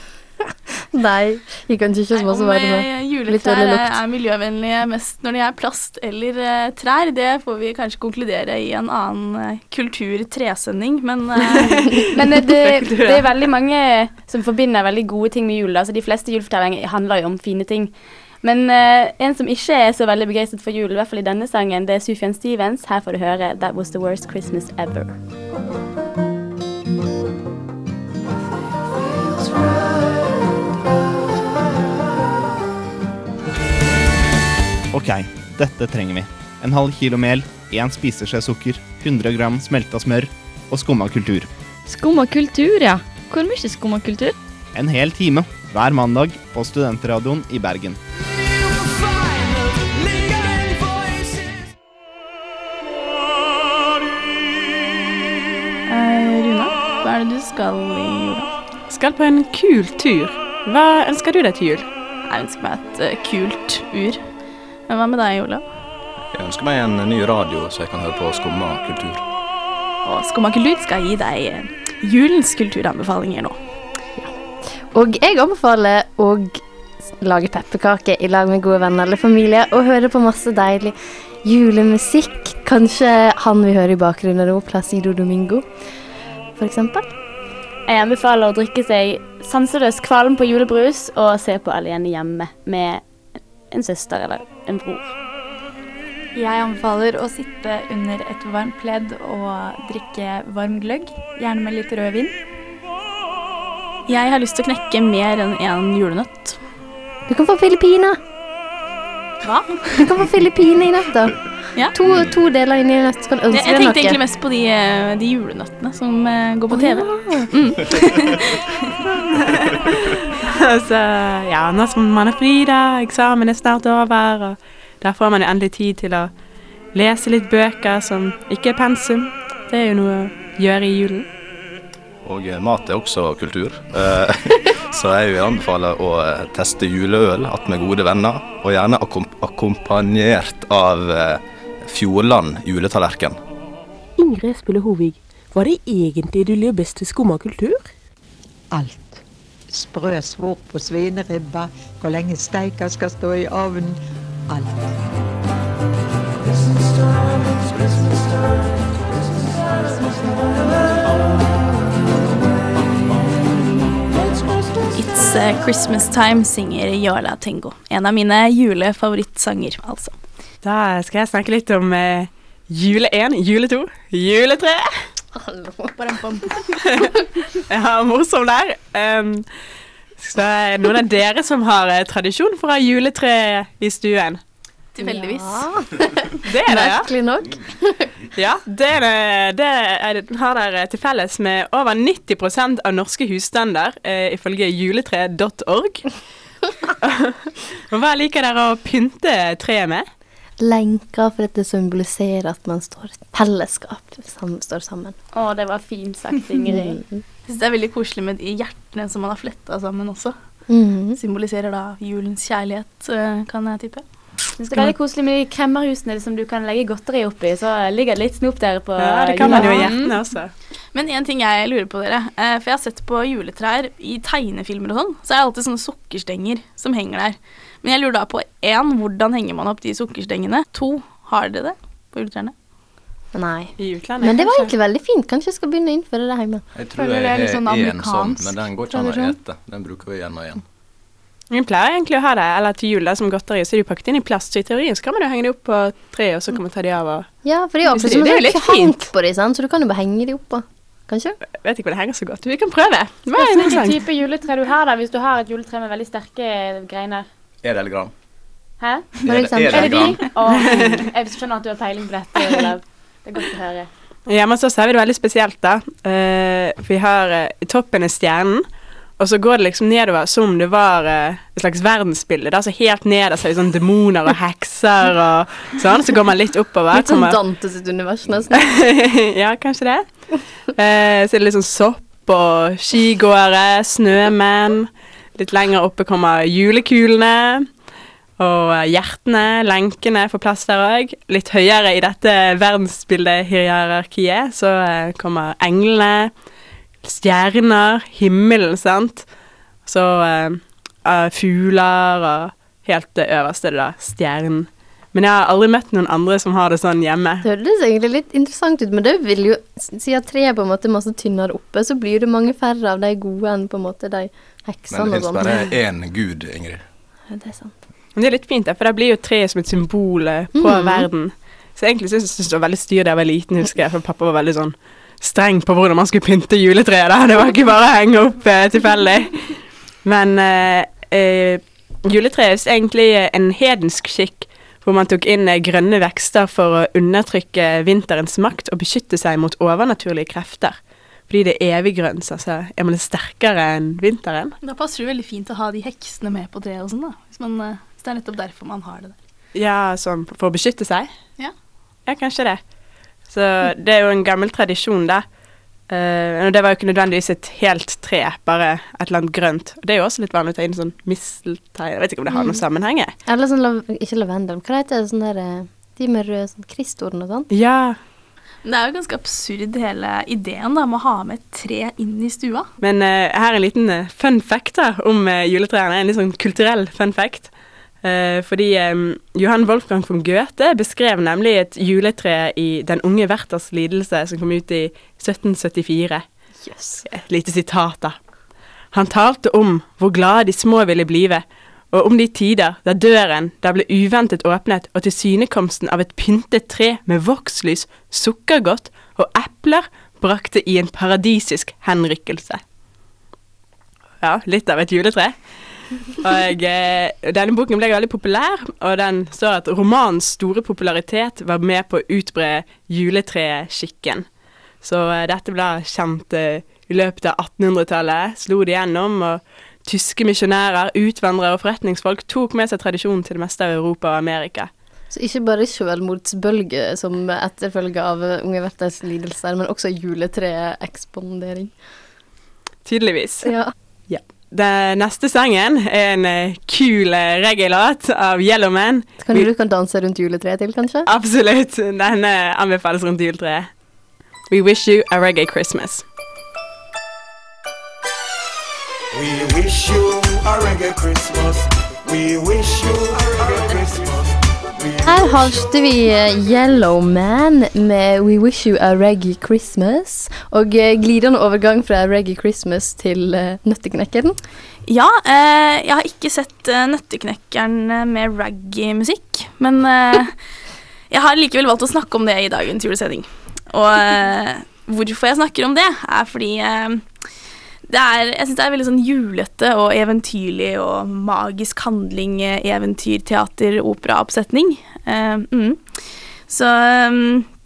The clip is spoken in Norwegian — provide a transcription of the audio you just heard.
Nei, vi kan ikke kjøpe masse Om med. eh, juletrær er miljøvennlige mest når de er plast eller uh, trær, det får vi kanskje konkludere i en annen uh, kultur-tresending, men uh, Men det, det, det er veldig mange som forbinder veldig gode ting med jul. Altså de fleste julefortellinger handler jo om fine ting. Men uh, en som ikke er så veldig begeistret for jul, i hvert fall i denne sangen, det er Sufjan Stevens. Her får du høre 'That Was The Worst Christmas Ever'. Ok, dette trenger vi. En halv kilo mel, én spiseskje sukker, 100 gram smelta smør og skumma kultur. Skumma kultur, ja. Hvor mye skumma kultur? En hel time hver mandag på Studentradioen i Bergen. eh, Runa, hva er det du skal i jula? Skal på en kul tur. Hva ønsker du deg til jul? Jeg ønsker meg et uh, kult ur. Men hva med deg, Olav? Jeg ønsker meg en ny radio, så jeg kan høre på Skumma kultur. Og Skumma kultur skal gi deg eh, julens kulturanbefalinger nå. Og jeg anbefaler å lage pepperkaker i lag med gode venner eller familie, og høre på masse deilig julemusikk. Kanskje han vi hører i bakgrunnen nå, Placido Domingo, for eksempel. Jeg anbefaler å drikke seg sanseløs kvalm på julebrus og se på Alene hjemme med en søster eller en bror. Jeg anbefaler å sitte under et varmt pledd og drikke varm gløgg, gjerne med litt rødvin. Jeg har lyst til å knekke mer enn én julenøtt. Du kan få Filippiner. Hva? Du kan få Filippiner i nøtter. Ja. To, to deler inni en nøtt. Skal ønske Jeg, jeg tenkte egentlig mest på de, eh, de julenøttene som eh, går på TV. altså, ja, nå som man er fri, da, eksamen er snart over, og da får man jo endelig tid til å lese litt bøker som ikke er pensum. Det er jo noe å gjøre i julen. Og eh, mat er også kultur. Eh, Så jeg vil anbefale å eh, teste juleøl att med gode venner, og gjerne akkom akkompagnert av Fjordland juletallerken. Ingrid Espelid Hovig, hva er det egentlig du lir best til skumma kultur? Alt. Sprø svor på svineribba, hvor lenge steika skal stå i ovnen. Alt. It's eh, Christmas Time synger Yola Tengo. En av mine julefavorittsanger, altså. Da skal jeg snakke litt om eh, jule 1, jule 2, jule 3. ja, morsom der. Um, så er det noen av dere som har eh, tradisjon for å ha juletre i stuen. Tilfeldigvis. Det er det, ja. Merkelig nok. Ja, det, er det, det er, har dere til felles med over 90% av norske husstander, eh, ifølge juletre.org. Hva liker dere å pynte treet med? Lenker for at det symboliserer at man står et fellesskap, står sammen. Å, det var fint sagt, Ingrid. Mm. Det er veldig koselig med de hjertene som man har fletta sammen også. Mhm. Symboliserer da julens kjærlighet, eh, kan jeg tippe. Jeg synes det er veldig koselig med de kremmerhusene som du kan legge godteri oppi. Så ligger det litt snop der på Ja, det kan man jo gjerne også. Men en ting jeg lurer på, dere. eh, For jeg har sett på juletrær i tegnefilmer og sånn. Så er det alltid sånne sukkerstenger som henger der. Men jeg lurer da på én, hvordan henger man opp de sukkerstengene? To, har dere det på juletrærne? Nei. I utlandet, Men det var egentlig veldig fint. Kanskje jeg skal begynne å innføre det hjemme. Jeg tror jeg det er har litt sånn men den går ikke an å ete. Den bruker vi igjen og igjen. Vi pleier egentlig å ha det, eller til jul da, som godteri, så er de pakket inn i plast. Så i teorien så kan man jo henge det opp på treet, og så kan man ta de av og Ja, for det er jo akkurat som det litt det er fint. på de, sant? så du kan jo bare henge de oppå. Kanskje? Jeg vet ikke hva det henger så godt. Vi kan prøve. Det Hvilken type juletre du har da, hvis du har et juletre med veldig sterke greiner? Edelgran. Hæ? For Er det- eksempel. er Er det det de? Åh, jeg skjønner at du har peiling på dette, Olav. Det er godt å høre. Hjemme hos oss har vi det veldig spesielt, da. Uh, vi har uh, toppen er stjernen, og så går det liksom nedover som om det var eh, et slags verdensbilde. Altså så helt nederst er det sånn demoner og hekser og sånn. Så går man litt oppover. Litt sånn Dante sitt univers, nesten. ja, kanskje det. Eh, så er det litt sånn sopp og skigåere, snømenn. Litt lenger oppe kommer julekulene. Og eh, hjertene, lenkene, får plass der òg. Litt høyere i dette verdensbildet-hierarkiet så eh, kommer englene, stjerner, himmelen, sant. Så uh, fugler og helt det øverste, da, stjernen. Men jeg har aldri møtt noen andre som har det sånn hjemme. Det høres egentlig litt interessant ut, men det vil jo Siden treet på en måte er masse tynnere oppe, så blir det mange færre av de gode enn på en måte de Men det og fins sånn. bare én gud, Ingrid. Ja, det er sant. Men det er litt fint, da, for da blir jo treet som et symbol eh, på mm. verden. Så egentlig synes jeg det var veldig styr da jeg var liten, husker jeg, for pappa var veldig sånn streng på hvordan man skulle pynte juletreet. da. Det var ikke bare å henge opp eh, tilfeldig. Men eh, eh, juletreet er egentlig en hedensk skikk hvor man tok inn eh, grønne vekster for å undertrykke vinterens makt og beskytte seg mot overnaturlige krefter. Fordi det er eviggrønt, så altså, er man litt sterkere enn vinteren. Da passer det veldig fint å ha de heksene med på treet og sånn, da. Hvis, man, eh, hvis det er nettopp derfor man har det der. Ja, sånn for å beskytte seg? Ja. Ja, kanskje det. Så det er jo en gammel tradisjon, da. Uh, og det var jo ikke nødvendigvis et helt tre, bare et eller annet grønt. Og det er jo også litt vanlig å ta inn sånn misteltein. Jeg vet ikke om det har noen Mm. sammenheng. jeg. Eller sånn lav Ikke lavendel, hva heter det sånn der eh, De med røde sånn kristorden og sånn? Ja. Det er jo ganske absurd hele ideen da, med å ha med et tre inn i stua. Men uh, her er en liten uh, fun fact da, om uh, juletrærne. En litt sånn kulturell fun fact. Eh, fordi Johan Wolfgang von Goethe beskrev nemlig et juletre i Den unge verters lidelse, som kom ut i 1774. Et lite sitat, da. Han talte om hvor glade de små ville blive, og om de tider da døren der ble uventet åpnet, og tilsynekomsten av et pyntet tre med vokslys, sukkergodt og epler brakte i en paradisisk henrykkelse. Ja, litt av et juletre. Og eh, denne boken ble veldig populær, og den står at romanens store popularitet var med på å utbre juletreskikken. Så eh, dette ble kjent eh, i løpet av 1800-tallet, slo det gjennom, og tyske misjonærer, utvandrere og forretningsfolk tok med seg tradisjonen til det meste av Europa og Amerika. Så ikke bare selvmordsbølge som etterfølge av Unge Werthers lidelser, men også juletreekspondering. Tydeligvis. Ja. Ja. Den neste sangen er en eh, kul eh, reggae-låt av Yellowman. Kan du kan danse rundt juletreet til, kanskje? Absolutt. Den eh, anbefales rundt juletreet. We wish you a reggae Christmas. We wish you a reggae Christmas. We wish you a reggae Christmas. Her hørte vi eh, Yellow Man med We Wish You A Reggae Christmas. Og eh, glidende overgang fra Reggae Christmas til uh, Nøtteknekkeren. Ja, eh, jeg har ikke sett eh, Nøtteknekkeren eh, med reggae-musikk, men eh, jeg har likevel valgt å snakke om det i dagens julesending. Og eh, hvorfor jeg snakker om det, er fordi eh, er, jeg syns det er veldig sånn julete og eventyrlig og magisk handling, eh, eventyr, teater, operaoppsetning. Uh, mm. Så um,